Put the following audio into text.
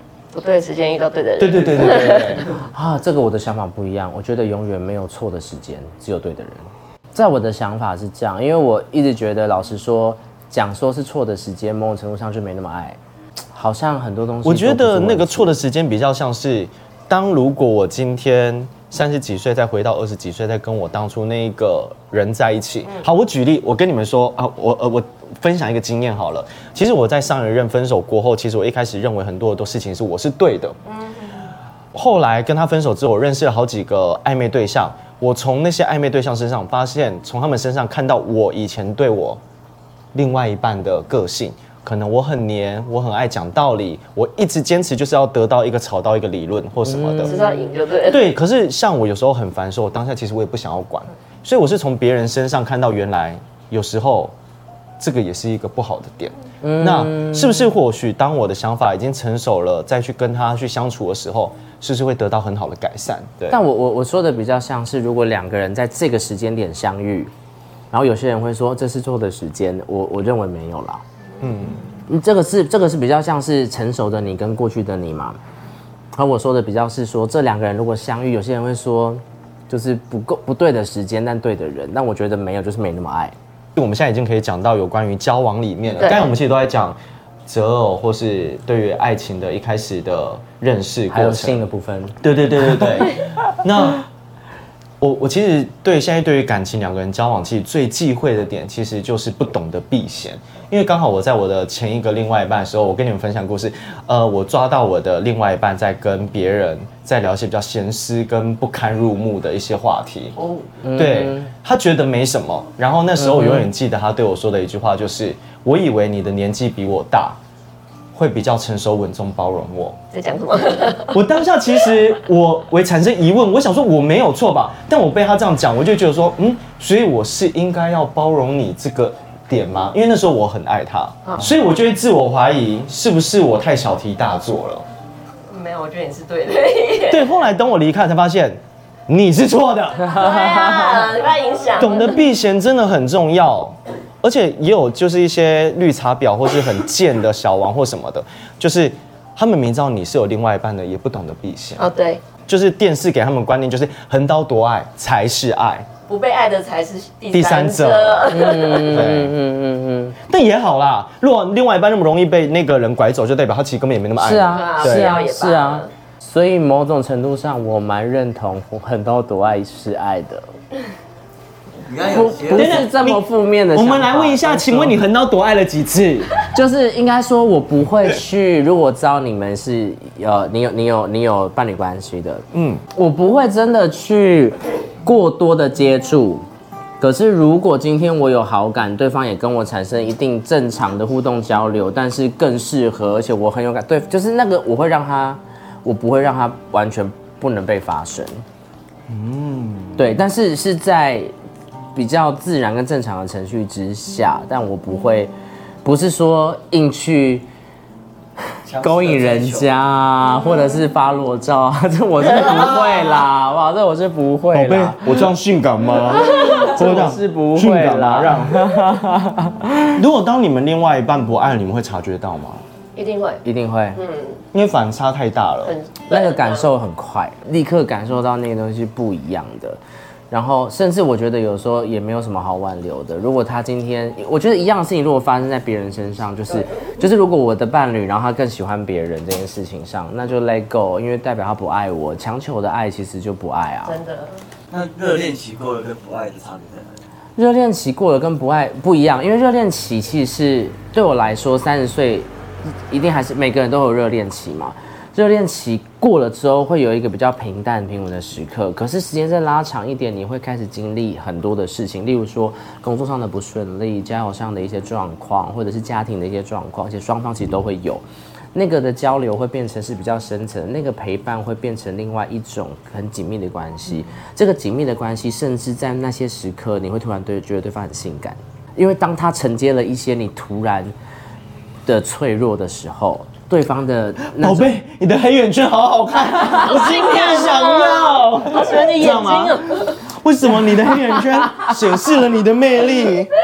不对的时间遇到对的人，对对对对对对，啊，这个我的想法不一样，我觉得永远没有错的时间，只有对的人。在我的想法是这样，因为我一直觉得，老实说，讲说是错的时间，某种程度上就没那么爱，好像很多东西都我不是觉问题。得那个错的时间比较像是，当如果我今天三十几岁再回到二十几岁，再跟我当初那一个人在一起。好，我举例，我跟你们说啊，我呃我分享一个经验好了。其实我在上一任分手过后，其实我一开始认为很多的事情是我是对的。后来跟他分手之后，我认识了好几个暧昧对象。我从那些暧昧对象身上发现，从他们身上看到我以前对我另外一半的个性。可能我很黏，我很爱讲道理，我一直坚持就是要得到一个吵到一个理论或什么的。知道赢就 对了。对，可是像我有时候很烦，说我当下其实我也不想要管，所以我是从别人身上看到原来有时候这个也是一个不好的点。嗯那是不是或许当我的想法已经成熟了，再去跟他去相处的时候，是不是会得到很好的改善？对，但我我我说的比较像是，如果两个人在这个时间点相遇，然后有些人会说这是错的时间，我我认为没有啦。嗯，这个是这个是比较像是成熟的你跟过去的你嘛。而我说的比较是说，这两个人如果相遇，有些人会说就是不够不对的时间，但对的人。但我觉得没有，就是没那么爱。我们现在已经可以讲到有关于交往里面了。对刚才我们其实都在讲择偶或是对于爱情的一开始的认识还过有程啊性。的部分，对对对对对。那我我其实对现在对于感情两个人交往，其实最忌讳的点其实就是不懂得避嫌。因为刚好我在我的前一个另外一半的时候，我跟你们分享故事，呃，我抓到我的另外一半在跟别人在聊一些比较闲私跟不堪入目的一些话题。哦，对他觉得没什么。然后那时候我永远记得他对我说的一句话，就是：“我以为你的年纪比我大，会比较成熟稳重包容我。在讲什么？”我当下其实我我也产生疑问，我想说我没有错吧？但我被他这样讲，我就觉得说，嗯，所以我是应该要包容你这个。点吗？因为那时候我很爱他，所以我就会自我怀疑，是不是我太小题大做了？没有，我觉得你是对的。 对对，后来等我离开才发现，你是错的。 啊，你不要影响。懂得避嫌真的很重要。而且也有就是一些绿茶婊或是很贱的小王或什么的，就是他们明知道你是有另外一半的，也不懂得避嫌。哦，对，就是电视给他们观念就是横刀夺爱才是爱，不被爱的才是第第三三者。者嗯对。嗯嗯嗯但也好啦，如果另外一半那么容易被那个人拐走，就代表他其实根本也没那么嗯，爱是你。啊，对是啊，也罢是啊。所以某种程度上，我蛮认同很多独爱是爱的，你看不有些不是这么负面的我想法。们来问一下，但是请问你横刀夺爱了几次？就是应该说，我不会去。如果知道你们是呃，你有你有你有伴侣关系的，嗯，我不会真的去过多的接触。可是如果今天我有好感，对方也跟我产生一定正常的互动交流，但是更适合，而且我很有感，对，就是那个我会让他，我不会让他完全不能被发生。嗯，对，但是是在比较自然跟正常的程序之下，但我不会，不是说硬去勾引人，家啊，或者是发裸照啊， 这我是不会啦，哇，这我是不会啦。，我这样性感 吗？这我是不会啦，如果当你们另外一半不爱，你们会察觉到吗？ 一定会， 一定会，因为反差太大了。很那个感受很快，立刻感受到那个东西不一样的。然后，甚至我觉得有时候也没有什么好挽留的。如果他今天，我觉得一样的事情如果发生在别人身上，就是就是如果我的伴侣，然后他更喜欢别人这件事情上，那就 let go，因为代表他不爱我。强求的爱其实就不爱啊。真 的，那热恋期过了跟不爱的差别在哪里？热恋期过了跟不爱不一样，因为热恋期其实是对我来说，三十岁一定还是每个人都有热恋期嘛。热恋期过了之后，会有一个比较平淡平稳的时刻。可是时间再拉长一点，你会开始经历很多的事情，例如说工作上的不顺利、交友上的一些状况，或者是家庭的一些状况，而且双方其实都会有。那个的交流会变成是比较深层的，那个陪伴会变成另外一种很紧密的关系。这个紧密的关系，甚至在那些时刻，你会突然对觉得对方很性感，因为当他承接了一些你突然的脆弱的时候，对方的那宝种贝，你的黑眼圈好好 看，我今天想要。好喜欢你眼睛这啊！为什么你的黑眼圈显示了你的魅力？